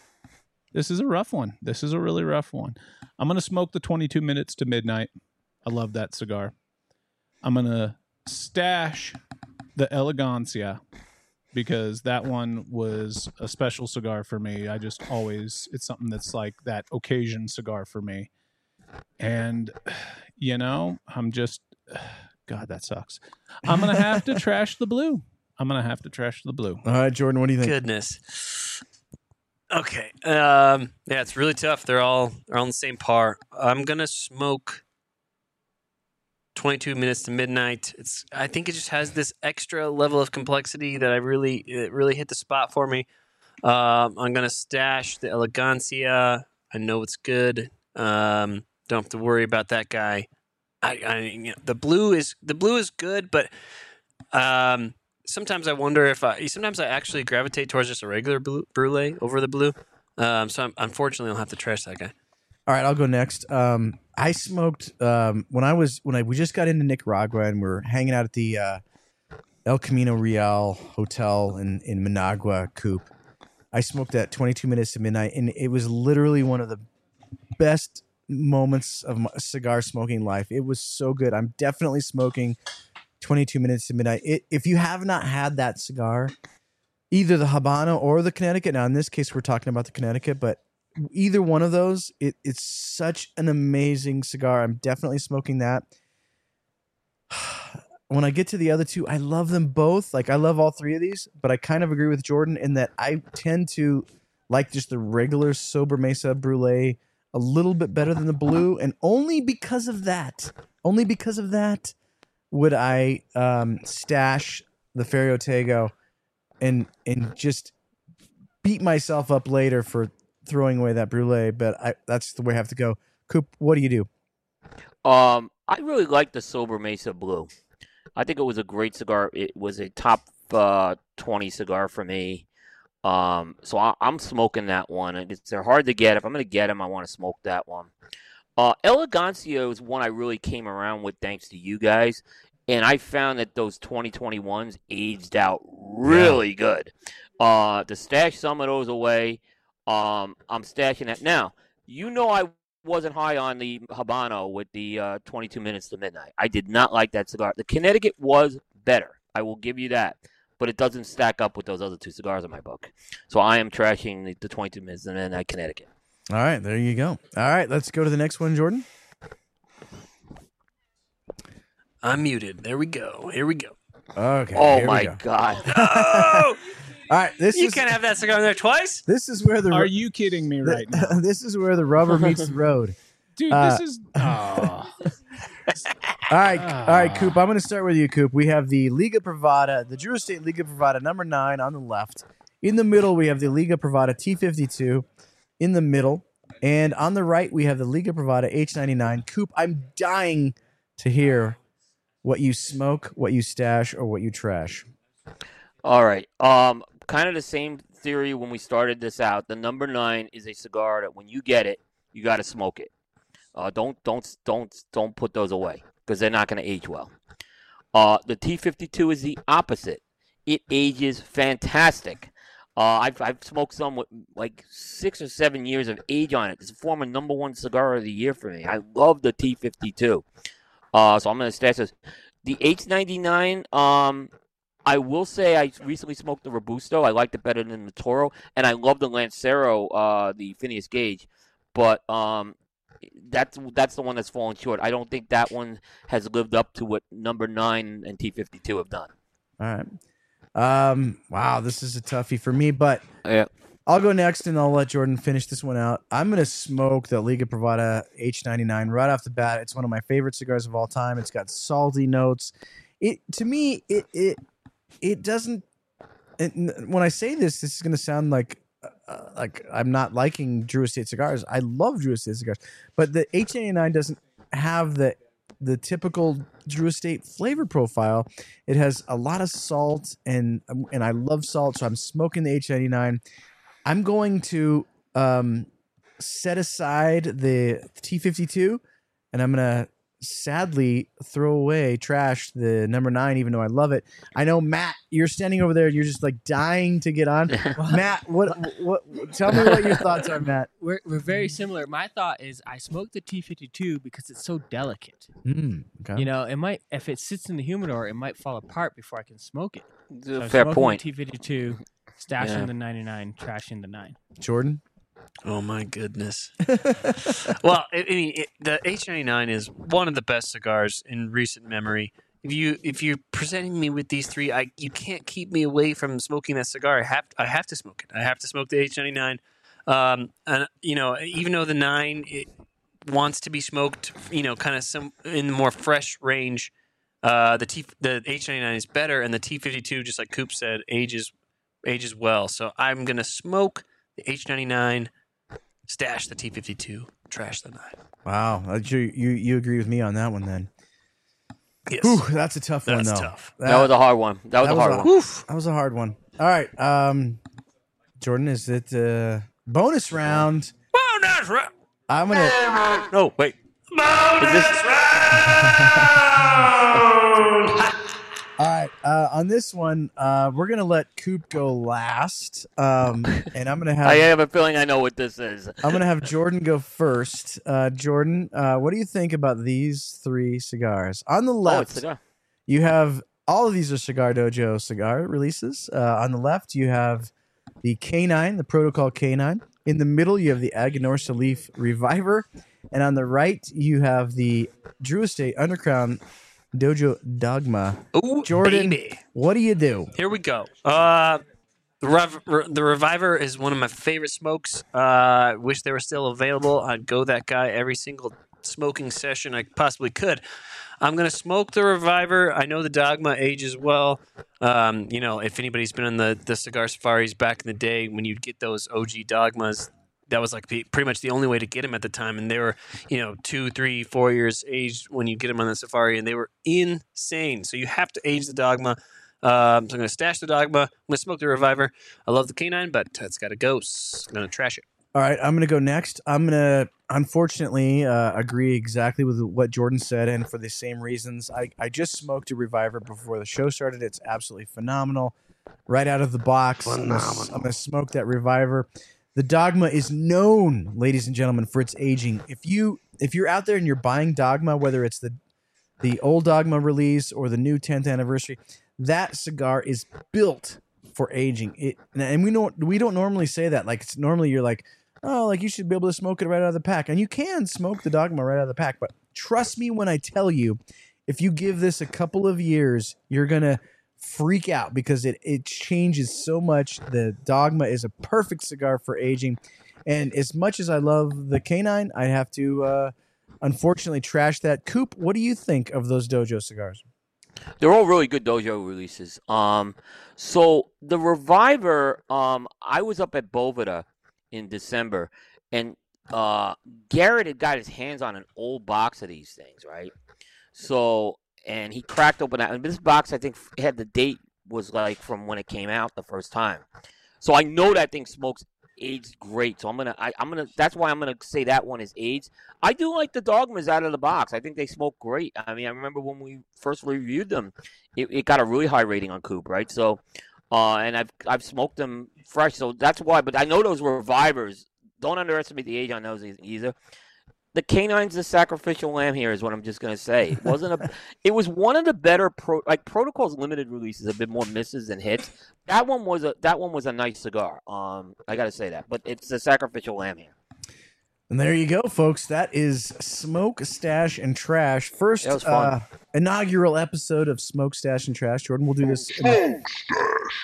this is a rough one. This is a really rough one. I'm gonna smoke the 22 minutes to midnight. I love that cigar. I'm gonna stash the Elegancia because that one was a special cigar for me. I just always it's something that's like that occasion cigar for me. And you know, I'm just God, that sucks. I'm gonna have to trash the blue. I'm gonna have to trash the blue. All right, Jordan, what do you think? Goodness. Okay. Um, yeah, it's really tough. They're all are on the same par. I'm gonna smoke 22 minutes to midnight. It's. I think it just has this extra level of complexity that I really it really hit the spot for me. Um, I'm gonna stash the elegancia. I know it's good. Um, don't have to worry about that guy. I, I you know, the blue is the blue is good, but um, sometimes I wonder if I sometimes I actually gravitate towards just a regular brulee over the blue. Um, so I'm, unfortunately, I'll have to trash that guy. All right, I'll go next. Um, I smoked um, when I was when I we just got into Nicaragua and we're hanging out at the uh, El Camino Real Hotel in in Managua Coop. I smoked at 22 minutes to midnight, and it was literally one of the best moments of cigar smoking life. It was so good. I'm definitely smoking 22 minutes to midnight. It, if you have not had that cigar, either the Habano or the Connecticut. Now, in this case, we're talking about the Connecticut, but either one of those, it, it's such an amazing cigar. I'm definitely smoking that. When I get to the other two, I love them both. Like I love all three of these, but I kind of agree with Jordan in that I tend to like just the regular Sobremesa Brulee a little bit better than the blue, and only because of that, only because of that, would I um, stash the Ferio Tego and and just beat myself up later for throwing away that brulee. But I, that's the way I have to go. Coop, what do you do? Um, I really like the Sobremesa Blue. I think it was a great cigar. It was a top uh, 20 cigar for me. Um, so I, am smoking that one. It's, they're hard to get. If I'm going to get them, I want to smoke that one. Uh, Elegancia is one I really came around with thanks to you guys. And I found that those 2021s aged out really yeah. good. Uh, to stash some of those away, um, I'm stashing that. Now, you know I wasn't high on the Habano with the uh, 22 minutes to midnight. I did not like that cigar. The Connecticut was better. I will give you that. But it doesn't stack up with those other two cigars in my book. So I am trashing the, the 22 minutes to midnight Connecticut. All right, there you go. All right, let's go to the next one, Jordan. I'm muted. There we go. Here we go. Okay. Oh my go. god. oh! All right, this you is, can't have that cigar in there twice. This is where the Are you kidding me right the, now? this is where the rubber meets the road. Dude, Uh, this is oh. All right, all right, Coop. I'm going to start with you, Coop. We have the Liga Privada, the Drew Estate Liga Privada, number nine on the left. In the middle, we have the Liga Privada T52 in the middle, and on the right, we have the Liga Privada H99. Coop, I'm dying to hear what you smoke, what you stash, or what you trash. All right. Um, kind of the same theory when we started this out. The number nine is a cigar that when you get it, you got to smoke it. Uh, don't don't don't don't put those away because they're not going to age well. Uh, the T52 is the opposite. It ages fantastic. Uh, I've I've smoked some with like six or seven years of age on it. It's a former number one cigar of the year for me. I love the T52. Uh, so I'm going to stash this. The H99, um, I will say I recently smoked the Robusto. I liked it better than the Toro, and I love the Lancero, uh, the Phineas Gage. But um, that's that's the one that's fallen short. I don't think that one has lived up to what number nine and T fifty two have done. All right. Um. Wow, this is a toughie for me, but Yeah. I'll go next, and I'll let Jordan finish this one out. I'm gonna smoke the Liga Privada H99 right off the bat. It's one of my favorite cigars of all time. It's got salty notes. It to me, it it it doesn't. It, when I say this, this is gonna sound like uh, like I'm not liking Drew Estate cigars. I love Drew Estate cigars, but the H99 doesn't have the the typical Drew Estate flavor profile. It has a lot of salt, and and I love salt, so I'm smoking the H99. I'm going to um, set aside the T52, and I'm gonna sadly throw away, trash the number nine, even though I love it. I know Matt, you're standing over there, you're just like dying to get on. Matt, what, what? Tell me what your thoughts are, Matt. We're, we're very similar. My thought is I smoke the T52 because it's so delicate. Mm, okay. You know, it might if it sits in the humidor, it might fall apart before I can smoke it. So I'm Fair point. The T52, stashing Yeah. the 99, trashing the nine. Jordan. Oh my goodness. well, I mean, it, the H99 is one of the best cigars in recent memory. If you if you're presenting me with these three, I you can't keep me away from smoking that cigar. I have I have to smoke it. I have to smoke the H99. Um, and you know, even though the nine it wants to be smoked, you know, kind of some in the more fresh range. Uh, the T the H99 is better, and the T52, just like Coop said, ages ages well. So I'm gonna smoke the H99, stash the T52, trash the 9. Wow, Uh, you you you agree with me on that one then? Yes. Whew, that's a tough one That's though. tough. That was a hard one. That was that a was hard a- one. Woof. That was a hard one. All right, um, Jordan, is it uh, bonus round? Bonus round. I'm gonna. No, wait. Bonus this- All right, uh, on this one, uh, we're gonna let Coop go last, um, and I'm gonna have I have a feeling I know what this is. I'm gonna have Jordan go first. Uh, Jordan, uh, what do you think about these three cigars? On the Oh, left, cigar. you have all of these are Cigar Dojo cigar releases. Uh, on the left, you have the K9, the Protocol K9. In the middle, you have the Aganorsa Leaf Reviver, and on the right, you have the Drew Estate Undercrown Dojo Dogma. Ooh, Jordan. baby. What do you do? Here we go. Uh, the, Rev- the Reviver is one of my favorite smokes. Uh, wish they were still available. I'd go that guy every single smoking session I possibly could. I'm gonna smoke the Reviver. I know the Dogma ages well. Um, you know, if anybody's been in the the cigar safaris back in the day when you'd get those OG Dogmas, that was like the, pretty much the only way to get him at the time, and they were you know two, three, four years aged when you get them on the safari, and they were insane. So you have to age the Dogma. Um, so I'm going to stash the Dogma. I'm going to smoke the Reviver. I love the K9, but it's got a ghost. I'm going to trash it. All right, I'm going to go next. I'm going to, unfortunately, uh, agree exactly with what Jordan said, and for the same reasons. I, I just smoked a Reviver before the show started. It's absolutely phenomenal. Right out of the box, phenomenal. I'm gonna s- I'm going to smoke that Reviver. The Dogma is known, ladies and gentlemen, for its aging. If you if you're out there and you're buying Dogma, whether it's the the old Dogma release or the new 10th anniversary, that cigar is built for aging. It and we don't we don't normally say that. Like it's normally you're like, oh, like you should be able to smoke it right out of the pack, and you can smoke the Dogma right out of the pack. But trust me when I tell you, if you give this a couple of years, you're gonna freak out because it it changes so much. The Dogma is a perfect cigar for aging, and as much as I love the K9, I have to uh, unfortunately trash that. Coop, what do you think of those Dojo cigars? They're all really good dojo releases. Um, so the Reviver, um, I was up at Bovida in December, and uh, Garrett had got his hands on an old box of these things, right? So, and he cracked open this box I think had the date was like from when it came out the first time. So I know that thing smokes aged great. So I'm gonna, I, I'm gonna. That's why I'm gonna say that one is aged. I do like the dogmas out of the box. I think they smoke great. I mean, I remember when we first reviewed them, it, it got a really high rating on Coop, right? So, uh, and I've I've smoked them fresh, so that's why. But I know those revivers. Don't underestimate the age on those either. The K9's the sacrificial lamb here is what I'm just gonna say. It wasn't a. it was one of the better pro like protocols limited releases have been more misses than hits. That one was a that one was a nice cigar. Um, I gotta say that, but it's the sacrificial lamb here. And there you go, folks. That is Smoke, Stash, and Trash. First That was fun. Uh, inaugural episode of Smoke, Stash, and Trash. Jordan, we'll do this. in-